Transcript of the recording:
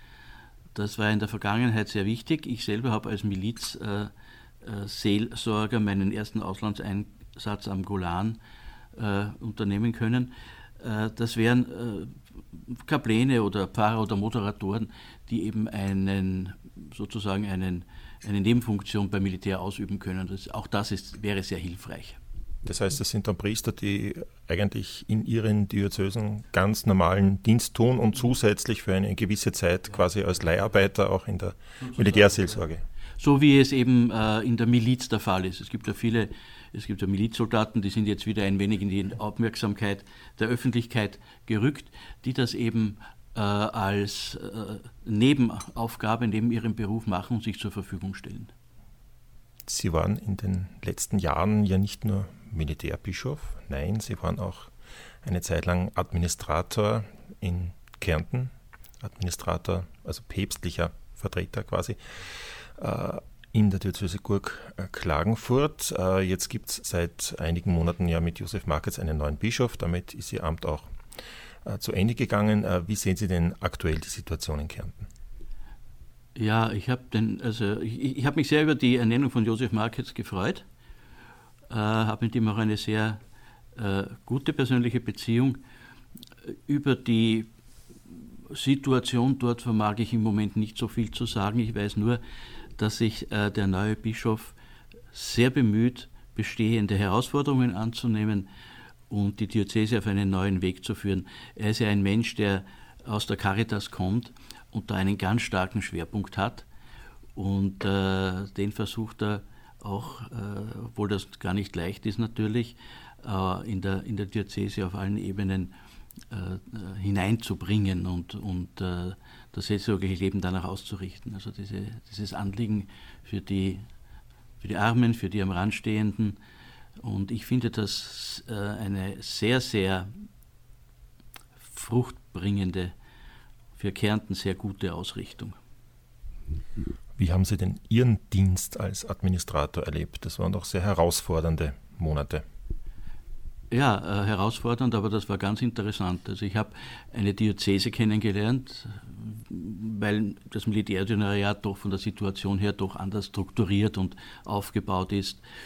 Das war in der Vergangenheit sehr wichtig. Ich selber habe als Milizseelsorger meinen ersten Auslandseinsatz am Golan äh, unternehmen können. Äh, das wären äh, Kapläne oder Pfarrer oder Moderatoren, die eben einen sozusagen einen, eine Nebenfunktion beim Militär ausüben können. Das, auch das ist, wäre sehr hilfreich. Das heißt, das sind dann Priester, die eigentlich in ihren Diözesen ganz normalen Dienst tun und zusätzlich für eine gewisse Zeit quasi als Leiharbeiter auch in der Militärseelsorge. So wie es eben äh, in der Miliz der Fall ist. Es gibt ja viele, es gibt ja Milizsoldaten, die sind jetzt wieder ein wenig in die Aufmerksamkeit der Öffentlichkeit gerückt, die das eben äh, als äh, Nebenaufgabe neben ihrem Beruf machen und sich zur Verfügung stellen. Sie waren in den letzten Jahren ja nicht nur Militärbischof, nein, Sie waren auch eine Zeit lang Administrator in Kärnten, Administrator, also päpstlicher Vertreter quasi, äh, in der Diözese Gurk äh, Klagenfurt. Äh, jetzt gibt es seit einigen Monaten ja mit Josef Markets einen neuen Bischof, damit ist Ihr Amt auch zu Ende gegangen. Wie sehen Sie denn aktuell die Situation in Kärnten? Ja, ich habe also ich, ich habe mich sehr über die Ernennung von Josef Markets gefreut, äh, habe mit ihm auch eine sehr äh, gute persönliche Beziehung. Über die Situation dort vermag ich im Moment nicht so viel zu sagen. Ich weiß nur, dass sich äh, der neue Bischof sehr bemüht, bestehende Herausforderungen anzunehmen und die Diözese auf einen neuen Weg zu führen. Er ist ja ein Mensch, der aus der Caritas kommt und da einen ganz starken Schwerpunkt hat. Und äh, den versucht er auch, äh, obwohl das gar nicht leicht ist natürlich, äh, in, der, in der Diözese auf allen Ebenen äh, hineinzubringen und, und äh, das seelsorgliche Leben danach auszurichten. Also diese, dieses Anliegen für die, für die Armen, für die am Rand Stehenden. Und ich finde das äh, eine sehr, sehr fruchtbringende, für Kärnten sehr gute Ausrichtung. Wie haben Sie denn Ihren Dienst als Administrator erlebt? Das waren doch sehr herausfordernde Monate. Ja, äh, herausfordernd, aber das war ganz interessant. Also ich habe eine Diözese kennengelernt, weil das Militärdionariat doch von der Situation her doch anders strukturiert und aufgebaut ist.